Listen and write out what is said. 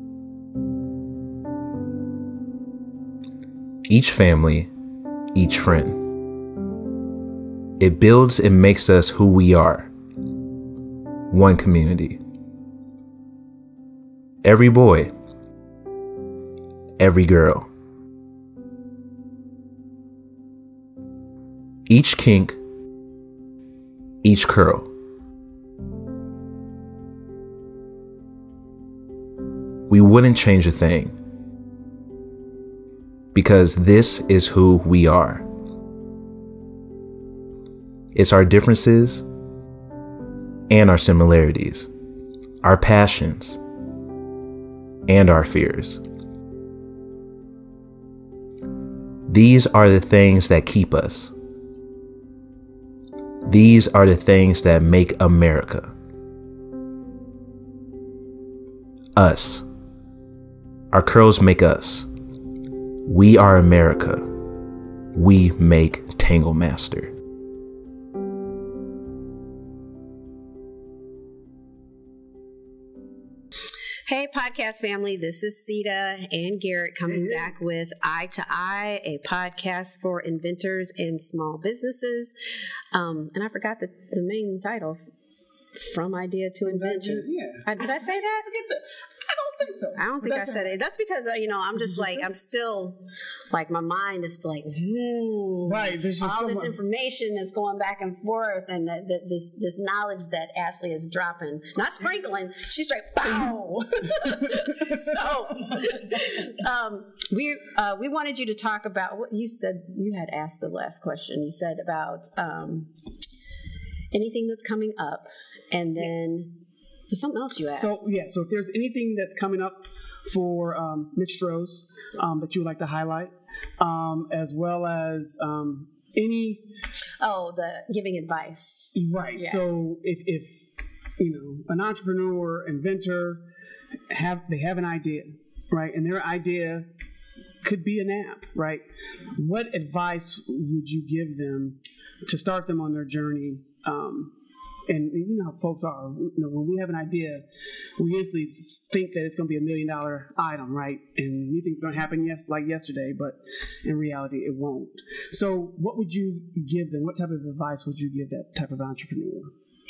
Each family, each friend. It builds and makes us who we are. One community every boy, every girl. Each kink, each curl. We wouldn't change a thing because this is who we are. It's our differences and our similarities, our passions and our fears. These are the things that keep us. These are the things that make America. Us. Our curls make us. We are America. We make Tangle Master. Podcast family, this is Ceata and Garrett coming mm-hmm. back with Eye to Eye, a podcast for inventors and small businesses. Um, and I forgot the, the main title from idea to invention. Yeah. I, did I say that? I forget the, don't think so. I don't think I said it. That's because uh, you know I'm just like I'm still like my mind is like hmm, right. All this information that's going back and forth, and that this this knowledge that Ashlee is dropping, not sprinkling. She's like bow. so um, we uh, we wanted you to talk about what you said. You had asked the last question. You said about um, anything that's coming up, and then. There's Something else you asked. So yeah, so if there's anything that's coming up for um, Mixtroz um, that you would like to highlight, um, as well as um, any oh, the giving advice. right. Yes. So if, if you know an entrepreneur, inventor have they have an idea, right, and their idea could be an app, right? What advice would you give them to start them on their journey? Um, and you know how folks are. You know, when we have an idea, we usually think that it's going to be a million dollar item, right? And we think it's going to happen yes, like yesterday, but in reality, it won't. So, what would you give them? What type of advice would you give that type of entrepreneur?